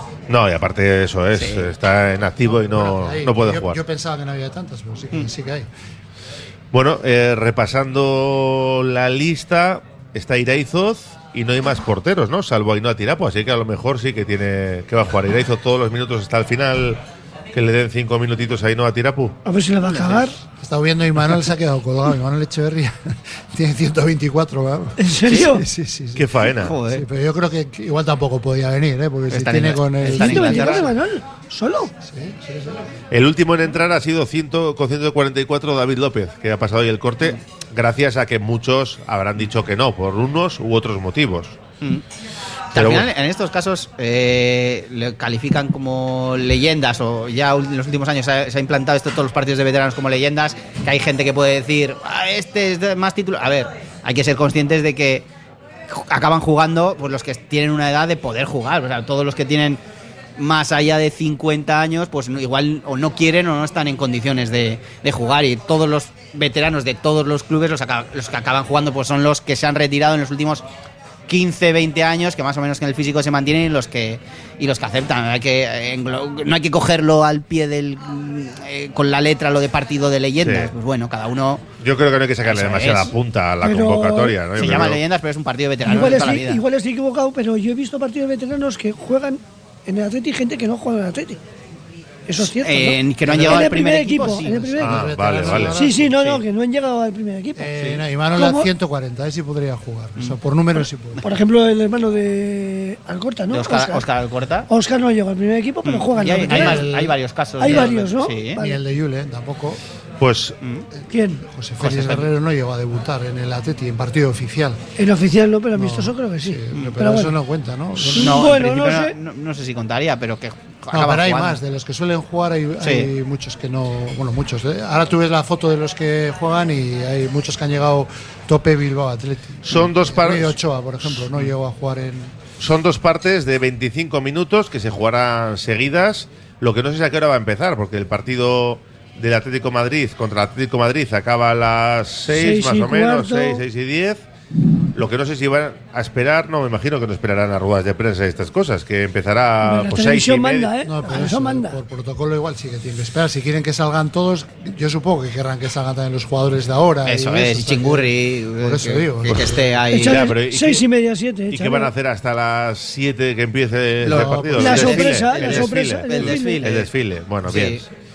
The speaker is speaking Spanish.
No, y aparte eso es, está en activo y no, Ahí, no puede yo- jugar. Yo pensaba que no había tantas, pero sí, que- sí que hay. Bueno, eh, repasando la lista, está Iraizoz y no hay más porteros, ¿no? Salvo Ainhoa Tirapo, así que a lo mejor sí que tiene que va a jugar Iraizoz todos los minutos hasta el final, que le den cinco minutitos a Ainhoa Tirapu. A ver si la va a cagar. He estado viendo y Manuel se ha quedado colgado. Manuel Echeverría tiene 124. ¿verdad? ¿En serio? Sí, sí, sí. sí. ¡Qué faena! Joder. Sí, pero yo creo que igual tampoco podía venir, ¿eh? porque si Está en tiene Ingl- con el. está en Inglaterra. 124 de Manuel, solo. Sí, sí, sí. El último en entrar ha sido 100, con 144 David López, que ha pasado hoy el corte, gracias a que muchos habrán dicho que no, por unos u otros motivos. Mm. Al Pero final, bueno. en estos casos, eh, le califican como leyendas, o ya ul- en los últimos años se ha, se ha implantado esto en todos los partidos de veteranos como leyendas, que hay gente que puede decir, "Ah, este es de más título. A ver, hay que ser conscientes de que ju- acaban jugando pues, los que tienen una edad de poder jugar, o sea, todos los que tienen más allá de 50 años, pues no- igual o no quieren o no están en condiciones de, de jugar y todos los veteranos de todos los clubes, los, aca- los que acaban jugando, pues son los que se han retirado en los últimos 15, 20 años, que más o menos que en el físico se mantienen y los que, y los que aceptan. Hay que, eh, englo- no hay que cogerlo al pie del. eh, con la letra lo de partido de leyendas. Sí. Pues bueno, cada uno. Yo creo que no hay que sacarle Eso demasiada es. punta a la Pero convocatoria. ¿no? Yo se creo- llama leyendas, pero es un partido veterano Igual de toda estoy, la vida. igual estoy equivocado, pero yo he visto partidos veteranos que juegan en el Atleti y gente que no juega en el Atleti. Eso es cierto. Eh, ¿no? que no han En llegado el al primer equipo, sí. en el primer Ah, equipo. vale, vale. Sí, sí, no, no, que no han llegado al primer equipo. Eh, no, y Manuel ¿Cómo? a 140, ese sí podría jugar. O sea, por números sí puede. Por ejemplo, el hermano de Alcorta, ¿no? De Oscar, Oscar Alcorta. Oscar no llegó al primer equipo, pero juega Mm. Y en la hay, hay veterana. va- hay varios casos. Hay de- varios, ¿no? Sí. Vale. Ni el de Yule, ¿eh? tampoco. Pues ¿Quién? José Félix Guerrero no llegó a debutar en el Atleti en partido oficial. El oficial no, pero amistoso creo que sí. Eh, Mm. Pero pero eso bueno. no cuenta, ¿no? No, en Bueno, no principio no, sé. no- no sé si contaría, pero que. No, acaba pero hay jugando. más, de los que suelen jugar hay, Sí. hay muchos que no, bueno, muchos. ¿eh? Ahora tú ves la foto de los que juegan y hay muchos que han llegado tope Bilbao Atleti. Son dos par- Rui Ochoa, por ejemplo, no llegó a jugar en son dos partes de 25 minutos que se jugarán seguidas. Lo que no sé es a qué hora va a empezar, porque el partido del Atlético Madrid contra el Atlético Madrid acaba a las 6 Seis más y o menos, cuarto. 6, 6 y 10. Lo que no sé si van a esperar, no me imagino que no esperarán a ruedas de prensa y estas cosas, que empezará la pues, 6 y televisión media. manda, ¿eh? No, pero eso, eso, manda. por protocolo igual sí que tienen que esperar. Si quieren que salgan todos, yo supongo que querrán que salgan también los jugadores de ahora. Eso y es, y o sea, Chingurri. eh, Por eso que, digo. que- que esté ahí. Échale Ya, pero ¿y seis qué- y media, siete. ¿Y qué échale. van a hacer hasta las 7 que empiece Lo- el partido? La El desfile, sorpresa, el la desfile. sorpresa, el el desfile. desfile. El desfile, bueno, Sí. bien.